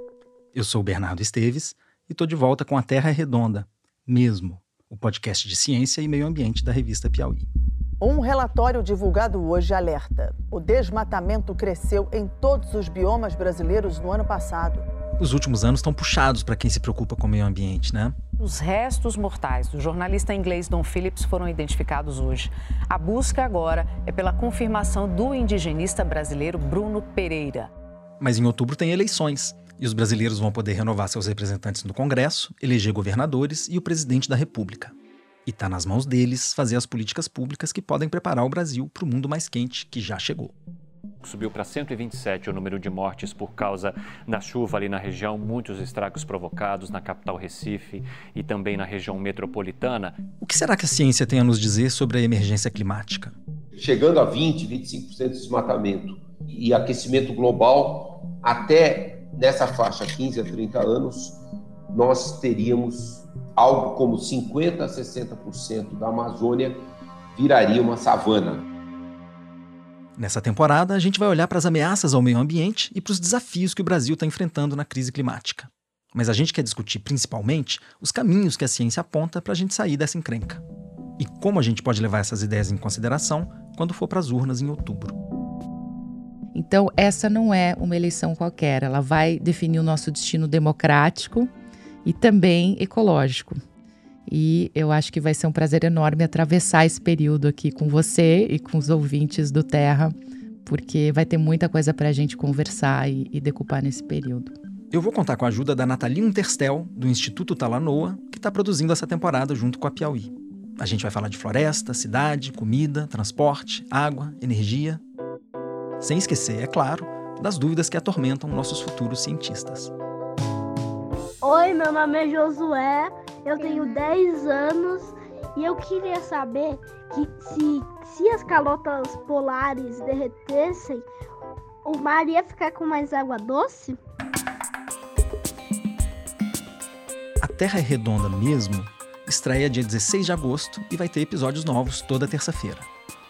eu sou o Bernardo Esteves e estou de volta com a Terra é Redonda, mesmo, o podcast de ciência e meio ambiente da revista Piauí. Um relatório divulgado hoje alerta: o desmatamento cresceu em todos os biomas brasileiros no ano passado. Os últimos anos estão puxados para quem se preocupa com o meio ambiente, né? Os restos mortais do jornalista inglês Don Phillips foram identificados hoje. A busca agora é pela confirmação do indigenista brasileiro Bruno Pereira. Mas em outubro tem eleições e os brasileiros vão poder renovar seus representantes no Congresso, eleger governadores e o presidente da República. E está nas mãos deles fazer as políticas públicas que podem preparar o Brasil para o mundo mais quente que já chegou subiu para 127 o número de mortes por causa da chuva ali na região, muitos estragos provocados na capital Recife e também na região metropolitana. O que será que a ciência tem a nos dizer sobre a emergência climática? Chegando a 20, 25% de desmatamento e aquecimento global, até nessa faixa 15 a 30 anos, nós teríamos algo como 50 a 60% da Amazônia viraria uma savana. Nessa temporada, a gente vai olhar para as ameaças ao meio ambiente e para os desafios que o Brasil está enfrentando na crise climática. Mas a gente quer discutir principalmente os caminhos que a ciência aponta para a gente sair dessa encrenca. E como a gente pode levar essas ideias em consideração quando for para as urnas em outubro. Então, essa não é uma eleição qualquer, ela vai definir o nosso destino democrático e também ecológico. E eu acho que vai ser um prazer enorme atravessar esse período aqui com você e com os ouvintes do Terra, porque vai ter muita coisa para a gente conversar e, e, decupar nesse período. Eu vou contar com a ajuda da Natalina Terstel, do Instituto Talanoa, que está produzindo essa temporada junto com a Piauí. A gente vai falar de floresta, cidade, comida, transporte, água, energia. Sem esquecer, é claro, das dúvidas que atormentam nossos futuros cientistas. Oi, meu nome é Josué eu tenho 10 anos e eu queria saber que se, se as calotas polares derretessem, o mar ia ficar com mais água doce? A Terra é Redonda mesmo estreia dia 16 de agosto e vai ter episódios novos toda terça-feira.